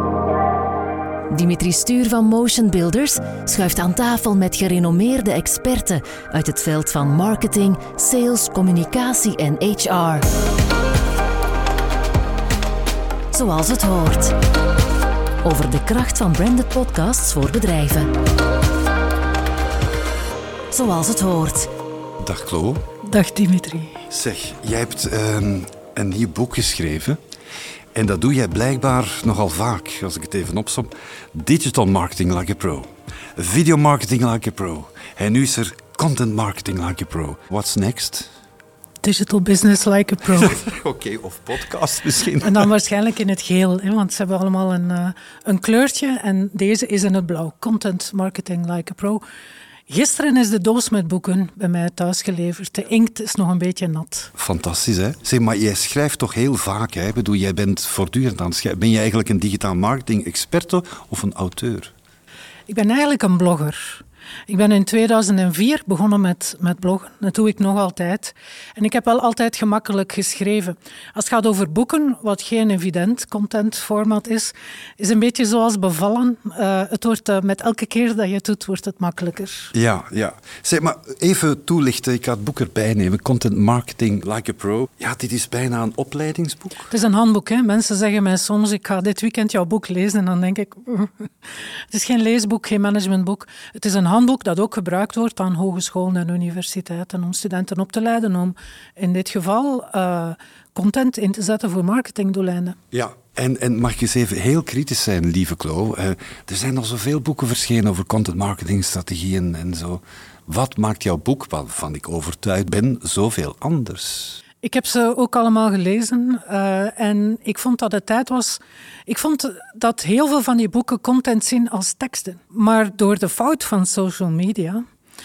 Dimitri Stuur van Motion Builders schuift aan tafel met gerenommeerde experten uit het veld van marketing, sales, communicatie en HR. Zoals het hoort. Over de kracht van branded podcasts voor bedrijven. Zoals het hoort. Dag Chloe. Dag Dimitri. Zeg, jij hebt ehm, een nieuw boek geschreven. En dat doe jij blijkbaar nogal vaak, als ik het even opsom. Digital marketing like a pro. Video marketing like a pro. En nu is er content marketing like a pro. What's next? Digital business like a pro. Oké, of podcast misschien. En dan waarschijnlijk in het geel, hè, want ze hebben allemaal een, uh, een kleurtje. En deze is in het blauw. Content marketing like a pro. Gisteren is de doos met boeken bij mij thuis geleverd. De inkt is nog een beetje nat. Fantastisch, hè? Zeg, maar jij schrijft toch heel vaak, hè? Ik bedoel, jij bent voortdurend aan het schrijven. Ben je eigenlijk een digitaal marketing-experte of een auteur? Ik ben eigenlijk een blogger. Ik ben in 2004 begonnen met, met bloggen. Dat doe ik nog altijd. En ik heb wel altijd gemakkelijk geschreven. Als het gaat over boeken, wat geen evident content format is, is een beetje zoals bevallen. Uh, het wordt, uh, met elke keer dat je het doet, wordt het makkelijker. Ja, ja. Zeg, maar even toelichten. Ik ga het boek erbij nemen. Content Marketing Like a Pro. Ja, dit is bijna een opleidingsboek. Het is een handboek. Hè? Mensen zeggen mij soms, ik ga dit weekend jouw boek lezen. En dan denk ik, het is geen leesboek, geen managementboek. Het is een handboek handboek dat ook gebruikt wordt aan hogescholen en universiteiten om studenten op te leiden om in dit geval uh, content in te zetten voor marketingdoeleinden. Ja, en, en, mag ik eens even heel kritisch zijn, lieve Klo. Uh, er zijn al zoveel boeken verschenen over content marketing strategieën en zo. Wat maakt jouw boek, waarvan ik overtuigd ben, zoveel anders? Ik heb ze ook allemaal gelezen uh, en ik vond dat het tijd was. Ik vond dat heel veel van die boeken content zien als teksten. Maar door de fout van social media